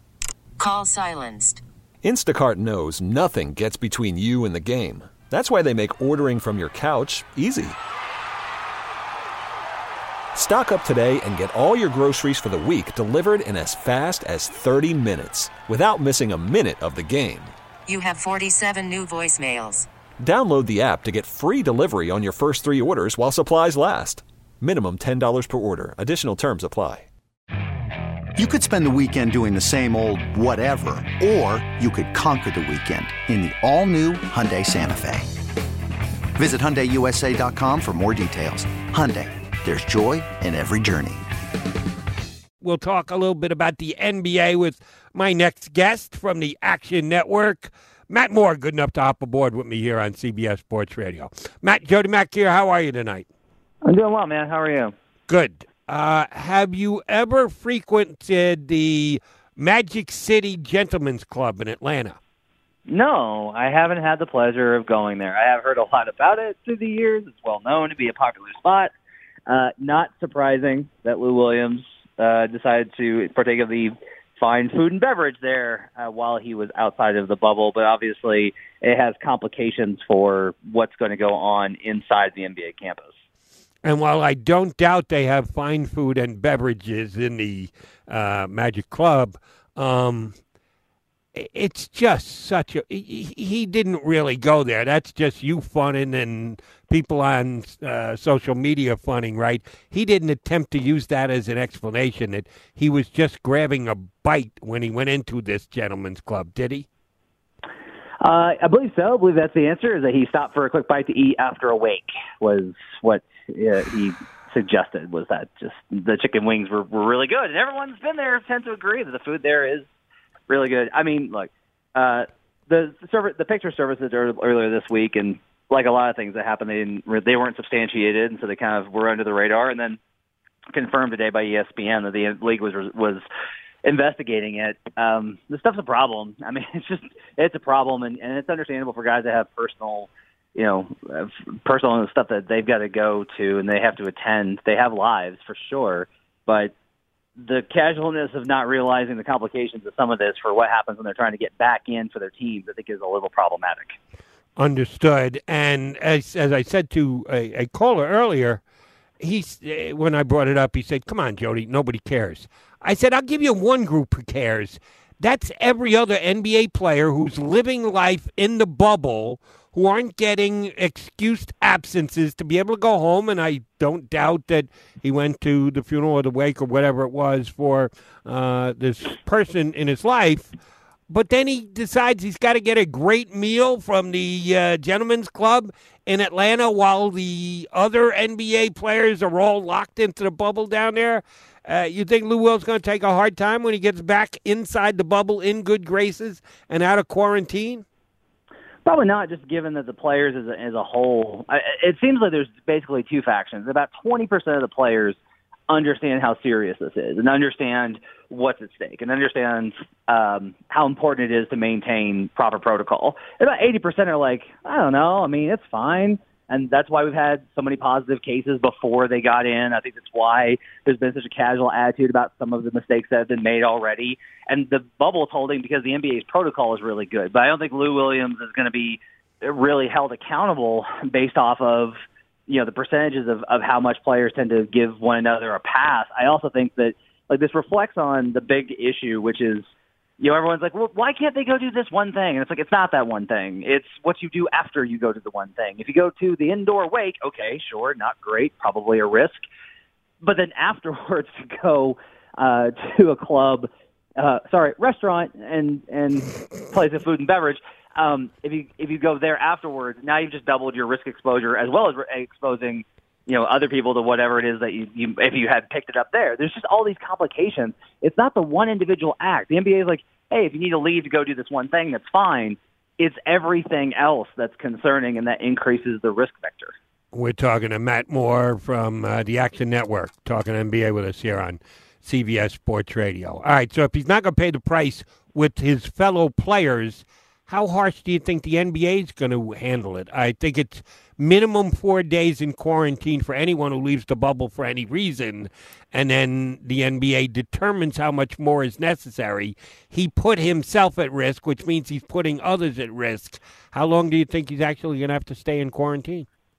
Call silenced. Instacart knows nothing gets between you and the game. That's why they make ordering from your couch easy. Stock up today and get all your groceries for the week delivered in as fast as 30 minutes without missing a minute of the game. You have 47 new voicemails. Download the app to get free delivery on your first three orders while supplies last. Minimum $10 per order. Additional terms apply. You could spend the weekend doing the same old whatever, or you could conquer the weekend in the all-new Hyundai Santa Fe. Visit HyundaiUSA.com for more details. Hyundai, there's joy in every journey. We'll talk a little bit about the NBA with my next guest from the Action Network. Matt Moore, good enough to hop aboard with me here on CBS Sports Radio. Matt, Jody Mac here. How are you tonight? I'm doing well, man. How are you? Good. Uh, have you ever frequented the Magic City Gentlemen's Club in Atlanta? No, I haven't had the pleasure of going there. I have heard a lot about it through the years. It's well known to be a popular spot. Uh, not surprising that Lou Williams uh, decided to partake of the fine food and beverage there uh, while he was outside of the bubble, but obviously it has complications for what's going to go on inside the NBA campus. And while I don't doubt they have fine food and beverages in the uh, Magic Club, um, it's just such a. He, he, didn't really go there. That's just you funning and people on uh, social media funning, right? He didn't attempt to use that as an explanation. That he was just grabbing a bite when he went into this gentleman's club, did he? Uh, I believe so. I believe that's the answer. Is that he stopped for a quick bite to eat after a wake was what he suggested. Was that just the chicken wings were, were really good, and everyone's been there tend to agree that the food there is really good. I mean, look, uh, the service, the picture services earlier this week, and like a lot of things that happened, they didn't, they weren't substantiated, and so they kind of were under the radar, and then confirmed today by ESPN that the league was was investigating it. Um, this stuff's a problem. I mean, it's just it's a problem, and, and it's understandable for guys that have personal, you know, personal stuff that they've got to go to and they have to attend. They have lives for sure, but the casualness of not realizing the complications of some of this for what happens when they're trying to get back in for their teams, I think is a little problematic. Understood. And as as I said to a, a caller earlier, he eh, when I brought it up, he said, "Come on, Jody, nobody cares." I said, "I'll give you one group who cares." That's every other NBA player who's living life in the bubble, who aren't getting excused absences to be able to go home. And I don't doubt that he went to the funeral or the wake or whatever it was for uh, this person in his life. But then he decides he's got to get a great meal from the uh, Gentlemen's Club in Atlanta while the other NBA players are all locked into the bubble down there. Uh, you think Lou Will's going to take a hard time when he gets back inside the bubble in good graces and out of quarantine? Probably not, just given that the players as a, as a whole, I, it seems like there's basically two factions. About 20% of the players understand how serious this is and understand what's at stake and understand um, how important it is to maintain proper protocol. And about 80% are like, I don't know. I mean, it's fine and that's why we've had so many positive cases before they got in. I think that's why there's been such a casual attitude about some of the mistakes that have been made already. And the bubble's holding because the NBA's protocol is really good. But I don't think Lou Williams is going to be really held accountable based off of you know the percentages of, of how much players tend to give one another a pass. I also think that like this reflects on the big issue, which is you know, everyone's like, well, why can't they go do this one thing? And it's like, it's not that one thing. It's what you do after you go to the one thing. If you go to the indoor wake, okay, sure, not great, probably a risk. But then afterwards to go uh, to a club, uh, sorry, restaurant and and place of food and beverage. Um, if you if you go there afterwards, now you've just doubled your risk exposure as well as re- exposing you know other people to whatever it is that you, you if you had picked it up there. There's just all these complications. It's not the one individual act. The NBA is like, hey, if you need to leave to go do this one thing, that's fine. It's everything else that's concerning and that increases the risk vector. We're talking to Matt Moore from uh, the Action Network, talking NBA with us here on CBS Sports Radio. All right, so if he's not going to pay the price with his fellow players, how harsh do you think the NBA is going to handle it? I think it's minimum four days in quarantine for anyone who leaves the bubble for any reason, and then the NBA determines how much more is necessary. He put himself at risk, which means he's putting others at risk. How long do you think he's actually going to have to stay in quarantine?